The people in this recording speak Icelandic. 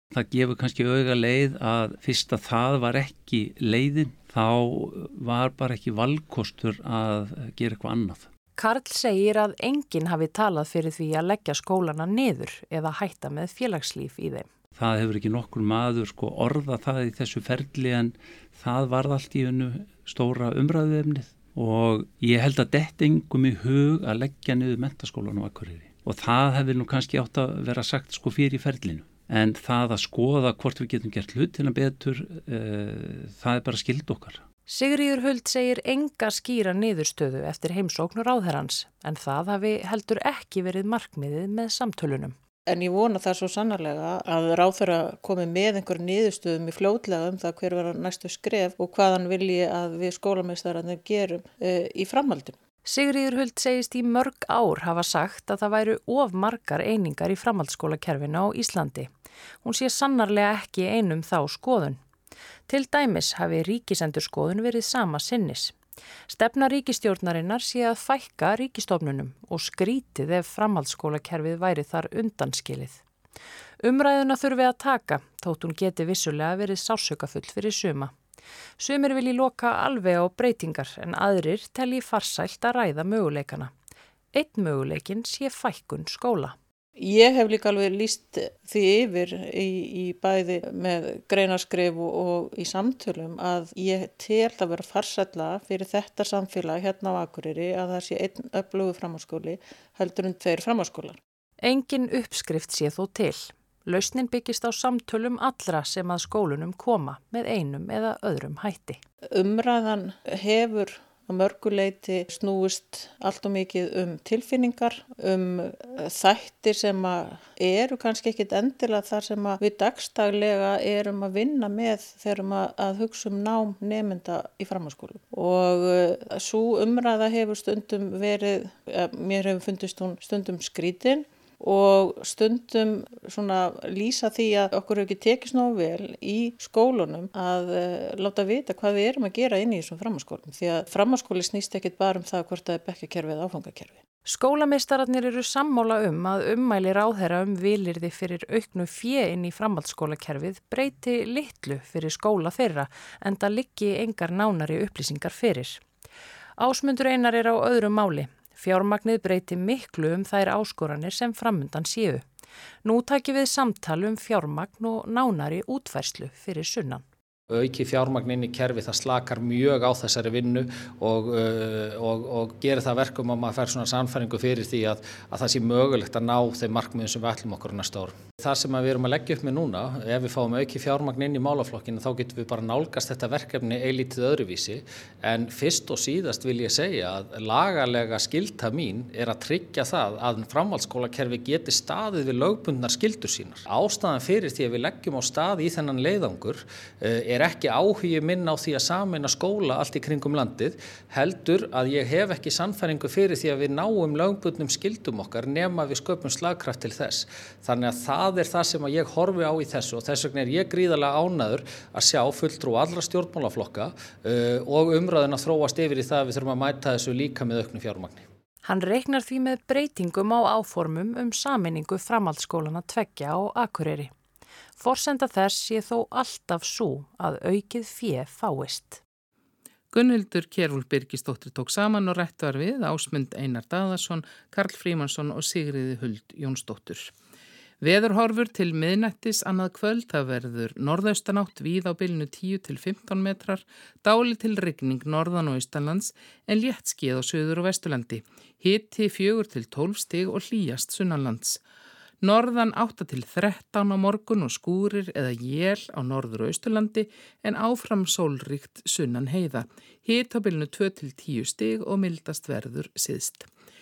Það gefur kannski auga leið að fyrst að það var ekki leiðin þá var bara ekki valkostur að gera eitthvað annað. Karl segir að enginn hafi talað fyrir því að leggja skólana niður eða hætta með félagslíf í þeim. Það hefur ekki nokkur maður sko orða það í þessu ferli en það varð allt í hennu stóra umræðuefnið og ég held að dett engum í hug að leggja niður mentaskólan á Akureyri og það hefur nú kannski átt að vera sagt sko fyrir ferlinu en það að skoða hvort við getum gert hlutina betur uh, það er bara skild okkar. Sigriður Huld segir enga skýra niðurstöðu eftir heimsóknur áðherrans en það hafi heldur ekki verið markmiðið með samtölunum. En ég vona það svo sannarlega að ráþara komi með einhverju niðurstöðum í fljótlega um það hver vera næstu skref og hvaðan vilji að við skólameistararnir gerum e, í framhaldum. Sigriður Huld segist í mörg ár hafa sagt að það væru of margar einingar í framhaldsskólakerfinu á Íslandi. Hún sé sannarlega ekki einum þá skoðun. Til dæmis hafi ríkisendur skoðun verið sama sinnis. Stefna ríkistjórnarinnar sé að fækka ríkistofnunum og skrítið ef framhaldsskólakerfið væri þar undanskilið. Umræðuna þurfi að taka, tótt hún geti vissulega verið sásökafull fyrir suma. Sumir vilji loka alveg á breytingar en aðrir telji farsælt að ræða möguleikana. Eitt möguleikin sé fækkun skóla. Ég hef líka alveg líst því yfir í, í bæði með greinaskrif og, í samtölum að ég tel að vera farsætla fyrir þetta samfélag hérna á Akureyri að það sé einn öflugu framháskóli heldur um tveir framháskólar. Engin uppskrift sé þó til. Lausnin byggist á samtölum allra sem að skólunum koma með einum eða öðrum hætti. Umræðan hefur að mörguleiti snúist allt og mikið um tilfinningar, um þættir sem eru kannski ekkit endilega þar sem við dagstaglega erum að vinna með þegar að hugsa um nám nefnda í framhanskólu. Og eh, svo umræða hefur stundum verið, mér hefur fundist hún stundum skrítinn og stundum svona lýsa því að okkur hefur ekki tekist nógu vel í skólunum að uh, láta vita hvað við erum að gera inn í þessum framhanskólum því að framhanskóli snýst ekkit bara um það hvort það er bekkakerfi eða áfangakerfi. Skólameistararnir eru sammála um að ummæli ráðherra um vilirði fyrir auknu fjö inn í framhaldsskólakerfið breyti litlu fyrir skóla þeirra en það liggi engar nánari upplýsingar fyrir. Ásmundur einar er á öðru máli. Fjármagnið breyti miklu um þær áskoranir sem framundan séu. Nú takir við samtal um fjármagn og nánari útfærslu fyrir sunnan auki fjármagnin í kerfi það slakar mjög á þessari vinnu og, uh, og, og gerir það verkum að maður fær svona samfæringu fyrir því að, að það sé mögulegt að ná þeim markmiðum sem við ætlum okkur næsta ár. Það sem við erum að leggja upp með núna, ef við fáum auki fjármagnin í málaflokkinu þá getum við bara nálgast þetta verkefni eilítið öðruvísi en fyrst og síðast vil ég segja að lagalega skilta mín er að tryggja það að framhaldsskólakerfi geti staðið við lögbundnar skildur sínar. Ástæðan fyrir því að við leggjum á stað í þennan leiðangur uh, er er ekki áhugi minn á því að samina skóla allt í kringum landið, heldur að ég hef ekki sannfæringu fyrir því að við náum lögbundnum skildum okkar nema við sköpum slagkraft til þess. Þannig að það er það sem ég horfi á í þessu og þess vegna er ég gríðarlega ánaður að sjá fulltrú allra stjórnmálaflokka uh, og umræðin að þróast yfir í það að við þurfum að mæta þessu líka með auknu fjármagni. Hann reiknar því með breytingum á áformum um saminningu framhaldsskólana tveggja á Akureyri. Forsenda þess sé þó alltaf svo að aukið fjö fáist. Gunnhildur Kjærvúl Birgisdóttir tók saman og rætt var við Ásmund Einar Daðarsson, Karl Frímansson og Sigriði Huld Jónsdóttur. Veðurhorfur til miðnættis annað kvöld, það verður norðaustanátt víð á bylnu 10 til 15 metrar, dáli til rigning norðan og austanlands en létt skeið á söður og vestulandi, hitti 4 til 12 stig og hlýjast sunnanlands. Norðan 8 til 13 á morgun og skúrir eða jél á norður og austurlandi en áfram sólríkt sunnan heiða. Hitabilnu 2 til 10 stig og mildast verður siðst.